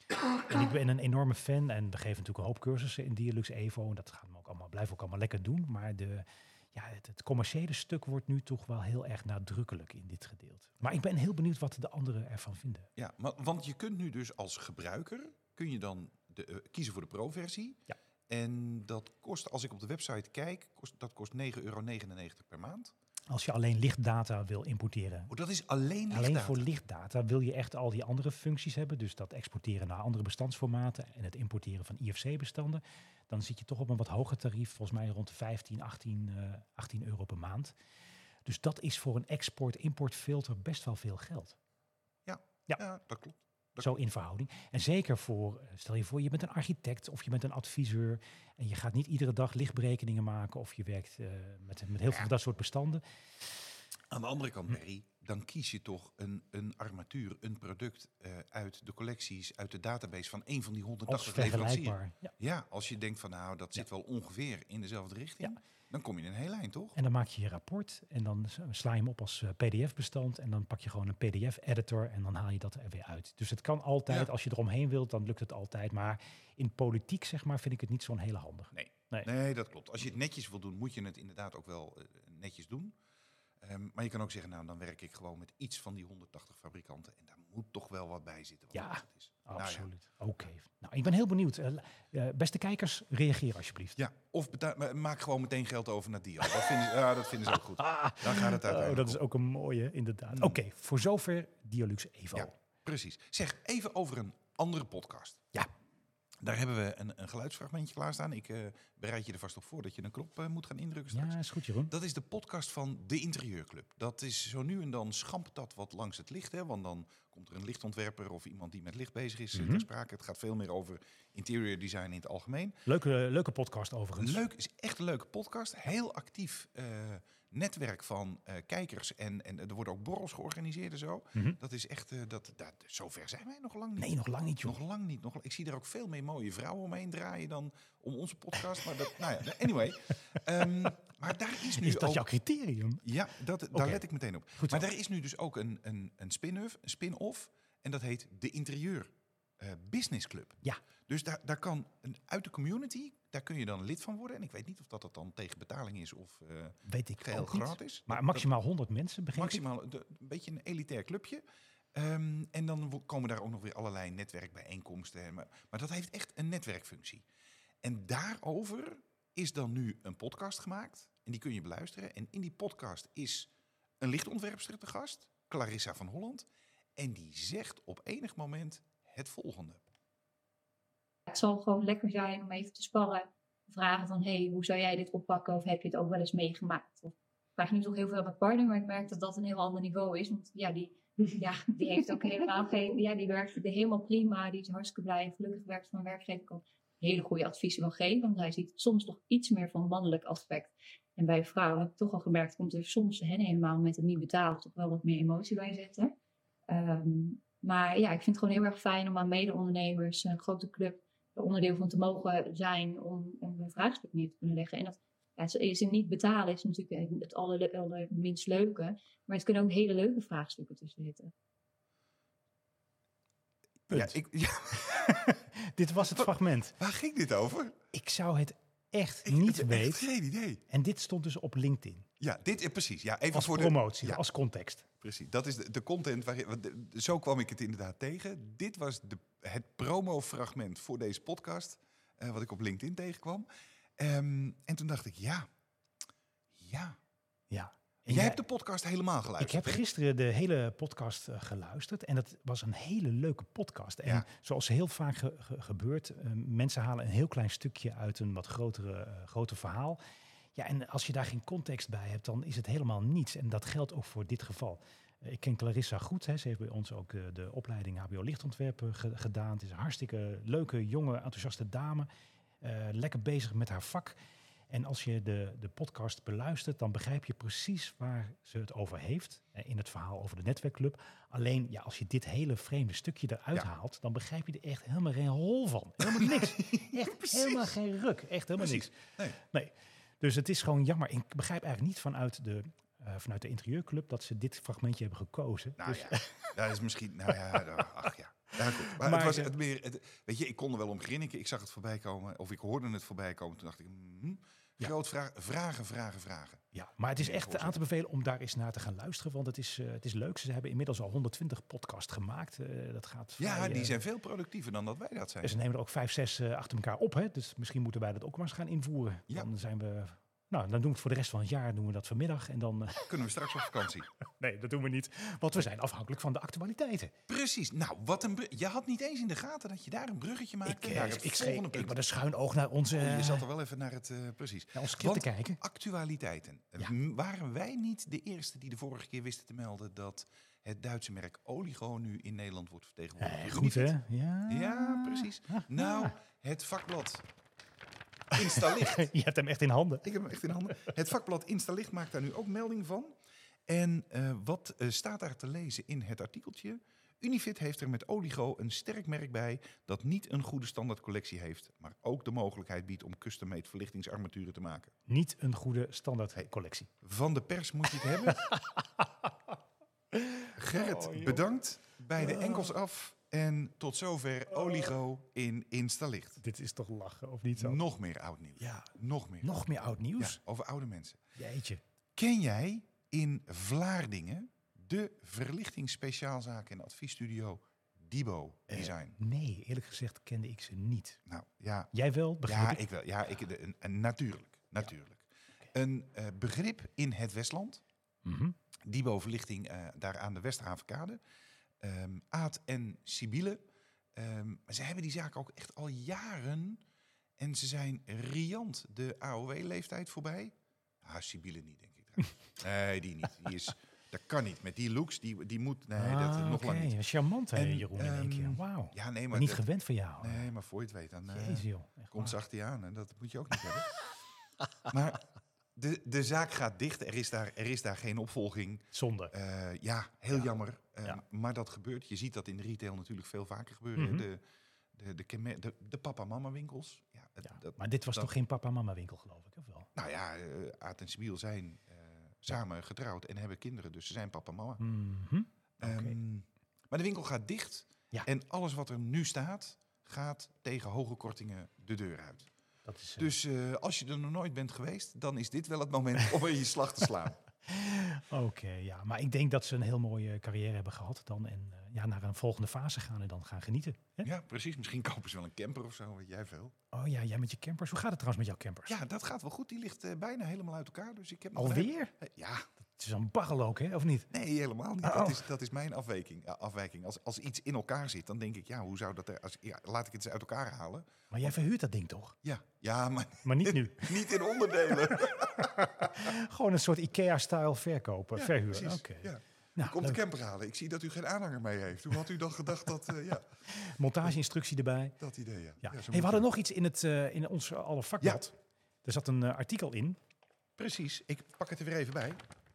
en ik ben een enorme fan en we geven natuurlijk een hoop cursussen in Dialux Evo. En dat gaan we ook allemaal, blijven we ook allemaal lekker doen. Maar de, ja, het, het commerciële stuk wordt nu toch wel heel erg nadrukkelijk in dit gedeelte. Maar ik ben heel benieuwd wat de anderen ervan vinden. Ja, maar, want je kunt nu dus als gebruiker, kun je dan de, eh, kiezen voor de pro-versie. Ja. En dat kost, als ik op de website kijk, kost, dat kost 9,99 euro per maand. Als je alleen lichtdata wil importeren Oh, dat is alleen lichtdata. Alleen voor lichtdata wil je echt al die andere functies hebben. Dus dat exporteren naar andere bestandsformaten en het importeren van IFC-bestanden. Dan zit je toch op een wat hoger tarief, volgens mij rond de 15, 18, eh, 18 euro per maand. Dus dat is voor een export-import filter best wel veel geld. Ja, ja. dat klopt. Dat- Zo in verhouding. En zeker voor, eh, stel je voor, je bent een architect of je bent een adviseur. En je gaat niet iedere dag lichtberekeningen maken of je werkt eh, met, met heel veel van dat soort bestanden. Aan de andere Hm. kant, Mary, dan kies je toch een, een armatuur, een product eh, uit de collecties, uit de database van een van die Als 180 leveranciers. vergelijkbaar. Ja. Ja, als je denkt van nou, dat zit wel ongeveer in dezelfde richting, dan kom je in een heel eind, toch? En dan maak je je rapport en dan s- sla je hem op als eh, PDF-bestand. En dan pak je gewoon een PDF-editor en dan haal je dat er weer uit. Dus het kan altijd, Ja. als je eromheen wilt, dan lukt het altijd. Maar in politiek, zeg maar, vind ik het niet zo'n hele handig. Nee. Nee. nee, dat klopt. Als je het netjes wil doen, moet je het inderdaad ook wel eh, netjes doen. Ehm, maar je kan ook zeggen, nou, dan werk ik gewoon met iets van die 180 fabrikanten. En daar moet toch wel wat bij zitten. wat Ja, dat het is. Nou ja. Absoluut. Oké. Nou, ik ben heel benieuwd. Eh, la- eh, beste kijkers, reageer alsjeblieft. Ja, of beta- maar maak gewoon meteen geld over naar Dio. Dat vinden ze, ja, dat vinden ze ook goed. Ah, Daar gaat het oh, uiteindelijk dat is om. ook een mooie, inderdaad. Mm. Oké, voor zover Dialux Evo. Ja. Precies. Zeg, even over een andere podcast. Ja. Daar hebben we een, een geluidsfragmentje klaarstaan. Ik eh, bereid je er vast op voor dat je een knop eh, moet gaan indrukken straks. Ja, is goed, Jeroen. Dat is de podcast van De Interieurclub. Dat is zo nu en dan schampt dat wat langs het licht. Hè? Want dan komt er een lichtontwerper of iemand die met licht bezig is eh, Mhm. ter sprake. Het gaat veel meer over interior design in het algemeen. Leuke, leuke podcast overigens. Leuk, is echt een leuke podcast. Heel actief eh, netwerk van eh, kijkers. En, en er worden ook borrels georganiseerd en zo. Mhm. Dat is echt, eh, dat, dat, zover zijn wij nog lang niet. Nee, nog lang niet, joh. Nog lang niet. Nog, ik zie daar ook veel meer mooie vrouwen omheen draaien dan om onze podcast. Maar dat, nou ja, anyway. Ehm, maar daar is nu Is dat ook... jouw criterium? Ja, dat, daar Oké. let ik meteen op. Goed zo. maar daar is nu dus ook een, een, een spin-off, een spin-off. En dat heet de Interieur eh, Business Club. Ja. Dus daar, daar kan een, uit de community, daar kun je dan lid van worden. En ik weet niet of dat, dat dan tegen betaling is of eh Weet ik geheel ook niet. gratis. Maar Dat- maximaal 100 mensen dat- begint. maximaal de- een beetje een elitair clubje. Ehm, en dan wo- komen daar ook nog weer allerlei netwerkbijeenkomsten. en Maar, maar dat heeft echt een netwerkfunctie. En daarover is dan nu een podcast gemaakt. En die kun je beluisteren. En in die podcast is een lichtontwerpster te gast, Clarissa van Holland. En die zegt op enig moment het volgende. het zal gewoon lekker zijn om even te sparren. Vragen van, hey, hoe zou jij dit oppakken? Of heb je het ook wel eens meegemaakt? Of, ik vraag nu toch heel veel aan mijn partner, maar ik merk dat dat een heel ander niveau is. Want ja, die, ja, die heeft ook helemaal geen... Ja, die werkt er helemaal prima. Die is hartstikke blij en gelukkig werkt van mijn werkgever. Kan hele goede adviezen wil geven. Want hij ziet soms toch iets meer van mannelijk aspect. En bij vrouwen heb ik toch al gemerkt, komt er soms hen helemaal met het niet betaald toch wel wat meer emotie bij zitten. Ehm, maar ja, ik vind het gewoon heel erg fijn om aan mede-ondernemers, een grote club, er onderdeel van te mogen zijn om, om een vraagstuk neer te kunnen leggen. En dat ja, ze, ze niet betalen is natuurlijk eh, het aller, allerminst leuke. Maar het kunnen ook hele leuke vraagstukken tussen zitten. Punt. Ja, ik, ja, Dit was het fragment. waar ging dit over? Ik zou het echt Ik niet heb echt weten. geen idee. En dit stond dus op LinkedIn. Ja, dit, eh, precies. Ja, even Als voor de, promotie, ja. als context. Precies, dat is de, de content waarin. want de- de- zo kwam ik het inderdaad tegen. Dit was de, het promo-fragment voor deze podcast, eh, wat ik op LinkedIn tegenkwam. Ehm, en toen dacht ik, ja, ja. Ja. Jij Ja, hebt de podcast helemaal ik geluisterd. heb hè? gisteren de hele podcast eh, geluisterd en dat was een hele leuke podcast. En Ja. zoals heel vaak ge- ge- gebeurt, eh, mensen halen een heel klein stukje uit een wat grotere, eh, groter verhaal. Ja, en als je daar geen context bij hebt, dan is het helemaal niets. En dat geldt ook voor dit geval. Eh, Ik ken Clarissa goed. Hè. Ze heeft bij ons ook eh, de opleiding HBO Lichtontwerpen eh, ge- gedaan. Het is een hartstikke leuke, jonge, enthousiaste dame. Eh, lekker bezig met haar vak. En als je de, de podcast beluistert, dan begrijp je precies waar ze het over heeft. eh, In het verhaal over de netwerkclub. Alleen ja, als je dit hele vreemde stukje eruit Ja. haalt, dan begrijp je er echt helemaal geen hol van. Helemaal niks. Echt Precies. helemaal geen ruk. Echt helemaal Precies. niks. Nee. Dus het is gewoon jammer. Ik begrijp eigenlijk niet vanuit de, eh, vanuit de interieurclub dat ze dit fragmentje hebben gekozen. Nou Dus- ja, dat is misschien. Nou ja, nou, ach ja. Ja, goed. Maar, Maar, het was eh, het meer. Het, weet je, ik kon er wel om grinniken. Ik zag het voorbij komen, of ik hoorde het voorbij komen. Toen dacht ik, hm, Ja. groot vraag, vragen, vragen, vragen. Ja, maar het is Nee, echt volgens aan te bevelen om daar eens naar te gaan luisteren. Want het is, eh, het is leuk. Ze hebben inmiddels al 120 podcasts gemaakt. Eh, dat gaat vrij, Ja, eh, die zijn veel productiever dan dat wij dat zijn. En ze nemen er ook vijf, zes eh, achter elkaar op. Hè? Dus misschien moeten wij dat ook maar eens gaan invoeren. Ja. Dan zijn we. Nou, dan doen we het voor de rest van het jaar doen we dat vanmiddag. En dan. eh, Kunnen we straks op vakantie? nee, dat doen we niet. Want we zijn afhankelijk van de actualiteiten. Precies. Nou, wat een bru- Je had niet eens in de gaten dat je daar een bruggetje ik maakte. eh, naar ik, het ik schreef volgende ik punt. met een schuin oog naar onze. Oh, je eh, zat er wel even naar het... eh, precies. naar ons script te Want- kijken. Actualiteiten. Eh, Ja. m- Waren wij niet de eerste die de vorige keer wisten te melden... dat het Duitse merk Oligo nu in Nederland wordt vertegenwoordigd? Eh, door goed hè? Unifit? Ja. Ja, precies. Ah, Nou, het vakblad Instalicht. ah. Je hebt hem echt in handen. Ik heb hem echt in handen. Het vakblad Instalicht maakt daar nu ook melding van. En eh, wat eh, staat daar te lezen in het artikeltje? Unifit heeft er met Oligo een sterk merk bij dat niet een goede standaard collectie heeft, maar ook de mogelijkheid biedt om custom-made verlichtingsarmaturen te maken. Niet een goede standaard collectie. Van de pers moet je het hebben. Gerrit, Oh, joh. bedankt. Bij de Ah. enkels af. En tot zover Oh. Oligo in Instalicht. Dit is toch lachen, of niet zo? Nog meer oud nieuws. Ja. Nog meer. Nog meer oud Ja, nieuws. over oude mensen. Jeetje. Ken jij in Vlaardingen de verlichtingsspeciaalzaak en adviesstudio Dibo Design. Nee, eerlijk gezegd kende ik ze niet. nou ja, Jij wel, begrijp ja, ik? ik wel. Ja, ik, de- een- een- natuurlijk. natuurlijk. Een eh, begrip in het Westland. Mhm. Dibo Verlichting eh, daar aan de Westhavenkade. Ehm Aad en Sibylle. Ehm, maar ze hebben die zaak ook echt al jaren. En ze zijn riant de AOW-leeftijd voorbij. Ah, Sibylle niet, denk ik. trouwens. nee, die niet. Die is, dat kan niet. Met die looks, die, die moet... Nee, dat Ah, nog lang oké. niet. Charmant, hè, En, Jeroen, in één keer. ehm, Wauw. Ja, nee, Maar maar... niet dat- gewend van jou. hè. nee, maar voor je het weet, dan... eh, Jezus, joh. Echt Komt waar. zacht die aan en dat moet je ook niet hebben. Maar de, de zaak gaat dicht. Er is daar, er is daar geen opvolging. Zonde. Eh, ja, heel Ja. jammer. Eh, Ja. Maar dat gebeurt. Je ziet dat in de retail natuurlijk veel vaker gebeuren. Mhm. De, de, de, kenmer- de, de papa-mama winkels. Ja, het- Ja, dat, maar dit was dat- toch geen papa-mama winkel, geloof ik, of wel? nou ja, eh, Aad en Sibiel zijn eh, samen getrouwd en hebben kinderen. Dus ze zijn papa-mama. Mhm. Oké. Ehm, maar de winkel gaat dicht. Ja. En alles wat er nu staat, gaat tegen hoge kortingen de deur uit. Dat is, eh, Dus eh, als je er nog nooit bent geweest, dan is dit wel het moment om in je slag te slaan. Oké, ja. Maar ik denk dat ze een heel mooie carrière hebben gehad dan. En eh, ja, naar een volgende fase gaan en dan gaan genieten. Hè? ja, precies. Misschien kopen ze wel een camper of zo, weet jij veel. Oh ja, jij met je campers. Hoe gaat het trouwens met jouw campers? Ja, dat gaat wel goed. Die ligt eh, bijna helemaal uit elkaar. Dus ik heb nog een hele- Alweer? Eh, Ja, Het is een baggel ook, hè? Of niet? nee, helemaal niet. Oh. Dat, is, dat is mijn afwijking. eh, afwijking. Als, als iets in elkaar zit, dan denk ik, ja, hoe zou dat er... Als, ja, laat ik het eens uit elkaar halen. Maar jij verhuurt dat ding toch? Ja, ja maar Maar niet nu. niet in onderdelen. Gewoon een soort IKEA-style verkopen, Ja, verhuren. precies. Oké. Ja. Nou, Komt de leuk. camper halen. Ik zie dat u geen aanhanger mee heeft. Hoe had u dan gedacht dat... eh, ja, montageinstructie erbij. dat idee, ja. Ja. Ja, zo hey, moet we hadden je- nog iets in, het, eh, in ons alle vakblad. Er zat een eh, artikel in Precies. Ik pak het er weer even bij.